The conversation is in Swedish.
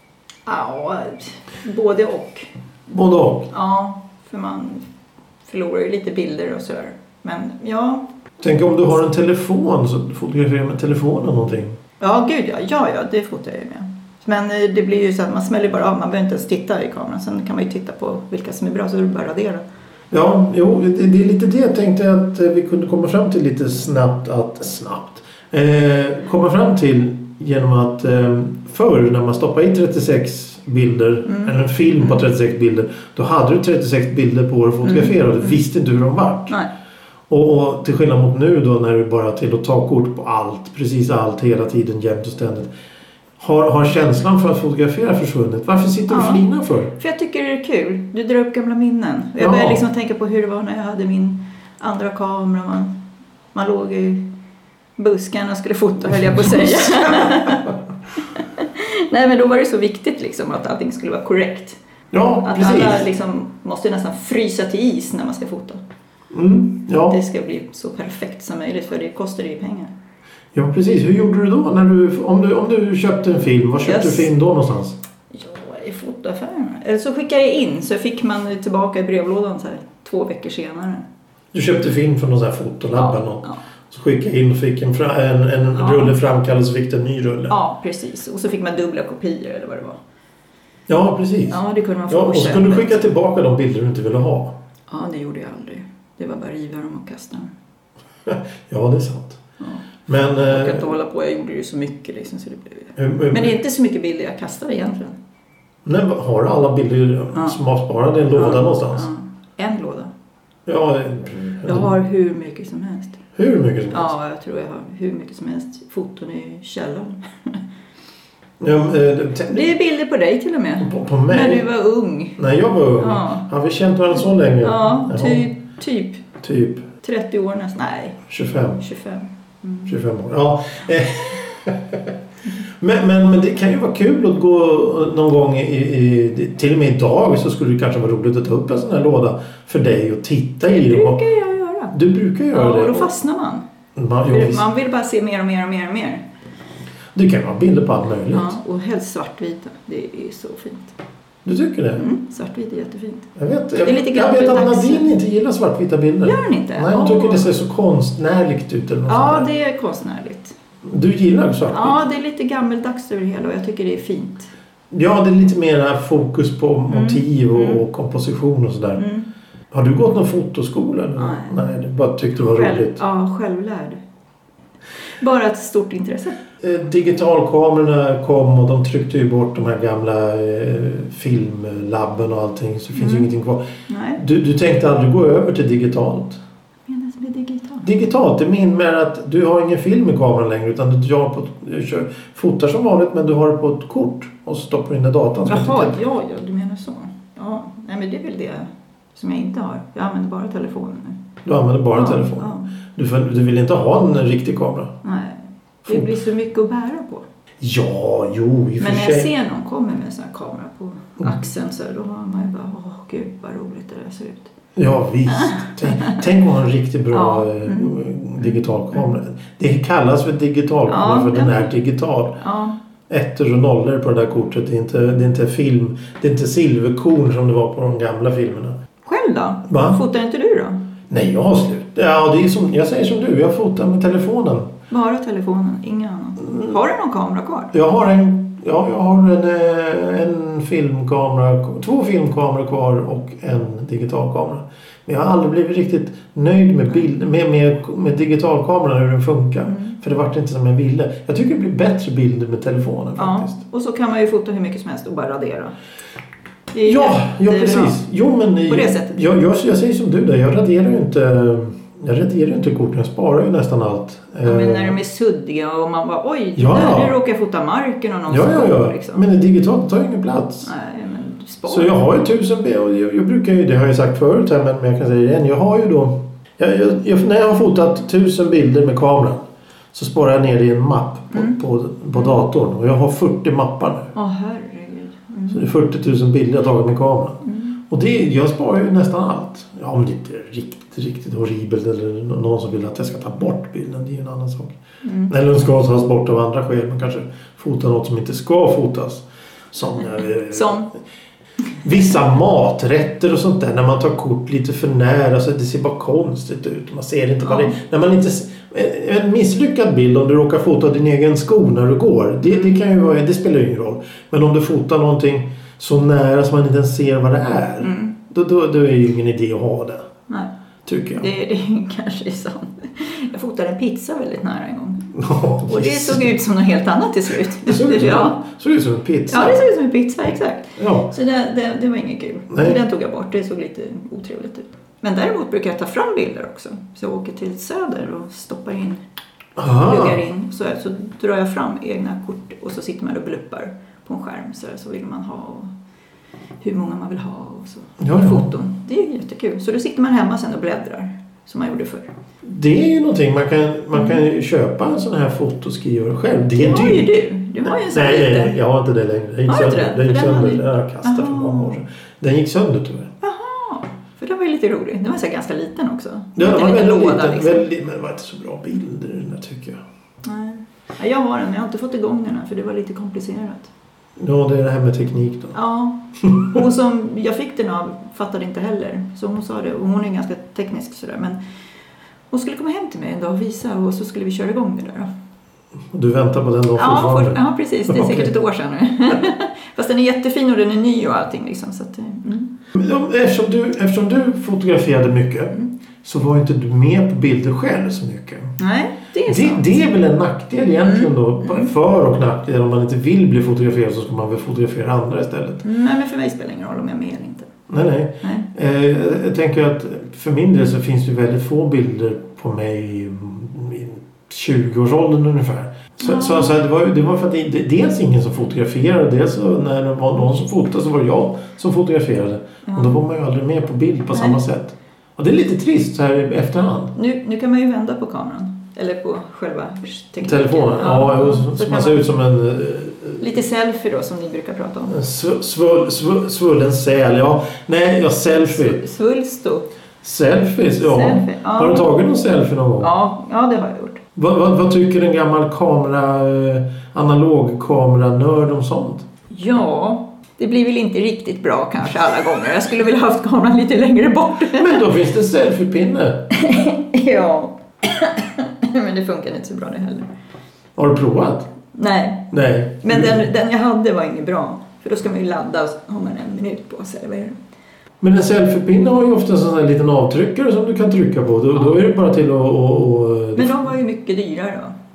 ja. Både och. Både och. Ja, för man förlorar ju lite bilder och sådär. Men ja, Tänk om du har en telefon så fotograferar med telefonen någonting. ja gud ja, ja, ja det fotar jag ju med. Men eh, det blir ju så att man smäller bara av, man behöver inte ens titta i kameran. Sen kan man ju titta på vilka som är bra så är det bara att radera. Ja, jo, det, det är lite det jag tänkte att eh, vi kunde komma fram till lite snabbt att snabbt eh, komma fram till genom att eh, förr när man stoppade i 36 bilder Mm. eller en film på 36 bilder då hade du 36 bilder på dig fotograferade Mm. och du visste inte hur de vart. Nej. Och, och till skillnad mot nu då när du bara till att ta kort på allt, precis allt hela tiden jämt och ständigt. Har, har känslan för att fotografera försvunnit? Varför sitter du och Ja. flinar för? För jag tycker det är kul. Du drar upp gamla minnen. Och Jag Ja. börjar liksom tänka på hur det var när jag hade min andra kamera. Man, man låg i buskarna och skulle fota höll jag på att säga. Nej men då var det så viktigt liksom att allting skulle vara korrekt. Ja, Att precis. alla liksom måste nästan frysa till is när man ska fota. Mm, ja. Det ska bli så perfekt som möjligt för det kostar ju pengar. Ja, precis. Hur gjorde du då? När du, om, du, om du köpte en film, var köpte Yes. du film då någonstans? Ja, i fotoaffären. Eller så skickade Alltså, jag in så fick man tillbaka i brevlådan så här, två veckor senare. Du köpte film från någon sån här fotolabb eller något. ja. Så skickade jag in och fick en, fra, en, en Ja. rulle framkallad så fick du en ny rulle. Ja, precis. Och så fick man dubbla kopior eller vad det var. Ja, precis. Ja. Ja, det kunde man få på och så kunde du köpet. skicka tillbaka de bilder du inte ville ha. Ja, det gjorde jag aldrig. Det var bara riva dem och kasta dem. Ja, det är sant. Ja. Men... Jag kan Eh, inte hålla på, jag gjorde ju så mycket liksom så det blev... hur- hur- Men det är inte så mycket bilder jag kastade egentligen. nej, vad- har du alla bilder Ja. som har sparade i en låda Ja, någonstans? Ja. En låda. Ja, eh, Jag har hur mycket som helst. hur mycket som helst. Ja, jag tror jag har hur mycket som helst. Foton i källaren. Ja. eh, tänk- Det är bilder på dig till och med. på, på mig? När du var ung. När jag var ung? Ja. Har vi känt varandra så länge? Ja, typ, typ Typ 30 år nästan. Nej, Mm. 25. 25. 25 år. Ja. eh, Men, men, men det kan ju vara kul att gå någon gång i, i, till och med idag så skulle det kanske vara roligt att ta upp en sån här låda för dig och titta Det i den. brukar Och- jag göra. Du brukar göra Ja, det. och då och- fastnar man. Man, jo, visst. Man vill bara se mer och mer och mer och mer. Du kan ha bilder på allt möjligt. Ja, och helst svartvita. Det är så fint. Du tycker det? Mm, svartvit är jättefint. Jag vet, jag, Det är lite jag grann vet att dags. Nadine inte gillar svartvita bilder. Gör den inte? Nej, hon tycker Åh. det ser så konstnärligt ut. Eller något Ja, sånt där. det är konstnärligt. Du gillar svartvitt? Ja, det är lite gammeldags över det hela och jag tycker det är fint. Ja, det är lite mer fokus på motiv och, och komposition och sådär. Mm. Har du gått någon fotoskola? eller? Nej. Nej, du bara tyckte det var roligt. ja, självlärd. Bara ett stort intresse. Eh, Digitalkamerorna kom och de tryckte ju bort de här gamla eh, filmlabben och allting så det finns ju Mm. ingenting kvar. Nej, Du, du tänkte aldrig gå över till digitalt? menas med digitalt. Digitalt, det innebär att du har ingen film i kameran längre utan du gör på, du kör, fotar som vanligt men du har det på ett kort och så stoppar du in i datan. så att Jaha, det- ja, ja, du menar så. Ja, nej men det är väl det som jag inte har. Jag använder bara telefonen nu. Du använder bara ja, telefonen. Ja, Du, får- du vill inte ha en riktig kamera? nej. Det blir så mycket att bära på. Ja, jo i och Men för när jag sig. Mm. ser någon komma med en sån här kamera på axeln så här, då har man ju bara, åh gud vad roligt det där ser ut. Ja visst. Tänk- Tänk om man har en riktigt bra Ja, eh, mm. digital kamera. Det kallas för digital kamera Ja, för den ja. är digital. Ja, Ettor och nollor på det där kortet. Det är inte, det är inte film. Det är inte silverkorn som det var på de gamla filmerna. själv då? Va? Fotar inte du då? Nej, jag har slut. Ja, det är som, jag säger som du. Jag fotar med telefonen. Bara telefonen, inget annat. Mm. Har du någon kamera kvar? Jag har en Ja, jag har en, eh, en filmkamera, två filmkameror kvar och en digital kamera. Men jag har aldrig blivit riktigt nöjd med, bild, med, med, med digitalkameran, hur den funkar. Mm. För det vart inte som jag ville. Jag tycker det blir bättre bilder med telefonen Ja, faktiskt. och så kan man ju fota hur mycket som helst och bara radera. Det är Ja, ja jättebra. precis. Jo, men i- På det sättet. Jag, jag, jag säger som du där, jag raderar ju inte, jag raderar ju inte korten. Jag sparar ju nästan allt. Ja, men Eh, när de är suddiga och man bara oj, Ja. där nu råkar jag fota marken och någon ja, ja, som ja. går, liksom. Men det digitalt tar ju ingen plats. Nej, men spara. Så jag har ju tusen bilder. och Jag, jag brukar ju, det har jag sagt förut här men, men jag kan säga det igen. Jag har ju då, jag, jag, jag, när jag har fotat tusen bilder med kameran så sparar jag ner det i en mapp på, Mm. på, på datorn. Och jag har 40 mappar nu. Åh, herregud. Mm. Så det är 40 000 bilder jag tagit med kameran. Och det, jag sparar ju nästan allt. Ja, om det inte är riktigt, riktigt horribelt eller nå- någon som vill att jag ska ta bort bilden. Det är ju en annan sak. Mm. Eller den ska tas bort av andra skäl. Man kanske fotar något som inte ska fotas. Som, eh, Som? Vissa maträtter och sånt där när man tar kort lite för nära så det ser bara konstigt ut. Man ser inte vad Ja. det när man inte s- en- En misslyckad bild om du råkar fota din egen sko när du går. Det, det, kan ju vara, det spelar ju ingen roll. Men om du fotar Mm. någonting så nära så man inte ens ser vad det är. Då, då, då är det ju ingen idé att ha det. tycker jag. Det, det kanske är sant. Jag fotade en pizza väldigt nära en gång. Ja, Och det visst. såg ut som något helt annat till slut. Det såg ut som, ja. såg ut som en pizza. ja, det såg ut som en pizza, exakt. Ja. Så det, det, det var inget kul. Nej. Så den tog jag bort. Det såg lite otrevligt ut. Men däremot brukar jag ta fram bilder också. Så jag åker till Söder och stoppar in, Aha. Ah. pluggar in. Så, så drar jag fram egna kort och så sitter man och bluppar på en skärm. Så, så vill man ha och hur många man vill ha och så. Ja, ja. Foton. Det är ju jättekul. Så då sitter man hemma sen och bläddrar. Som man gjorde förr. Det är ju någonting man kan, man kan ju köpa en sån här fotoskrivare själv. Det Det är har ju dyrt. du. Du har ju en sån Nej, nej, liten. nej, jag har inte det längre. Den gick Har du inte sönder. det? Den gick För den sönder. hade- Ja, Jag kastade för Aha. många år sedan. Den gick sönder tyvärr. Jaha, för den var ju lite rolig. Den var så här ganska liten också. Ja, Lite den var liten väldigt låda, liten. liksom. Väldigt, men det var inte så bra bilder i den där tycker jag. Nej. Ja, jag har den, men jag har inte fått igång den här för det var lite komplicerat. Ja, det är det här med teknik då. Ja, hon som jag fick den av fattade inte heller. Så hon sa det, och hon är ganska teknisk sådär. Men hon skulle komma hem till mig en dag och visa och så skulle vi köra igång det där. Då. Och du väntar på den dagen Ja, fortfarande? för, ja, precis. Det är Okej. säkert ett år sedan nu. Fast den är jättefin och den är ny och allting liksom. Så att, eh, mm. Men om- Eftersom du, eftersom du fotograferade mycket Mm. så var ju inte du med på bilder själv så mycket. Nej, det är Det, sant. Mm. det är väl en nackdel egentligen då. För och nackdel. Om man inte vill bli fotograferad så ska man väl fotografera andra istället. Nej, men för mig spelar det ingen roll om jag är med eller inte. Nej, nej. Nej. Eh, jag tänker att för min del så finns det ju väldigt få bilder på mig i i 20-årsåldern ungefär. Så, Ja. så, så det, var, ju- det var för att det, det, dels ingen som fotograferade. Dels så när det var någon som fotade så var det jag som fotograferade. Och då var man ju aldrig med på bild på Nej. samma sätt. Och det är lite trist så här i efterhand. Nu, nu kan man ju vända på kameran. Eller på själva tekniken. Telefonen, ja. jo, Så så, så kan man ser ut som en eh, Lite selfie då som ni brukar prata om. En sv- svull- svull- Svullen säl, ja. Nej, ja, selfie. Svulsto. Selfies, ja. Selfie, ja. Har du tagit någon selfie någon gång? Ja, ja, det har jag gjort. Vad, vad, vad tycker en gammal kamera, eh, analogkameranörd om sånt? Ja, det blir väl inte riktigt bra kanske alla gånger. Jag skulle vilja haft kameran lite längre bort. Men då finns det selfiepinne. ja. Men det funkar inte så bra det heller. Har du provat? Nej, Nej. men den, den jag hade var ingen bra. För då ska man ju ladda och så har man en minut på sig. Eller vad är det? Men en selfiepinne har ju ofta en sån här liten avtryckare som du kan trycka på. Då, då är det bara till att... och- och- Men de var ju mycket dyrare då.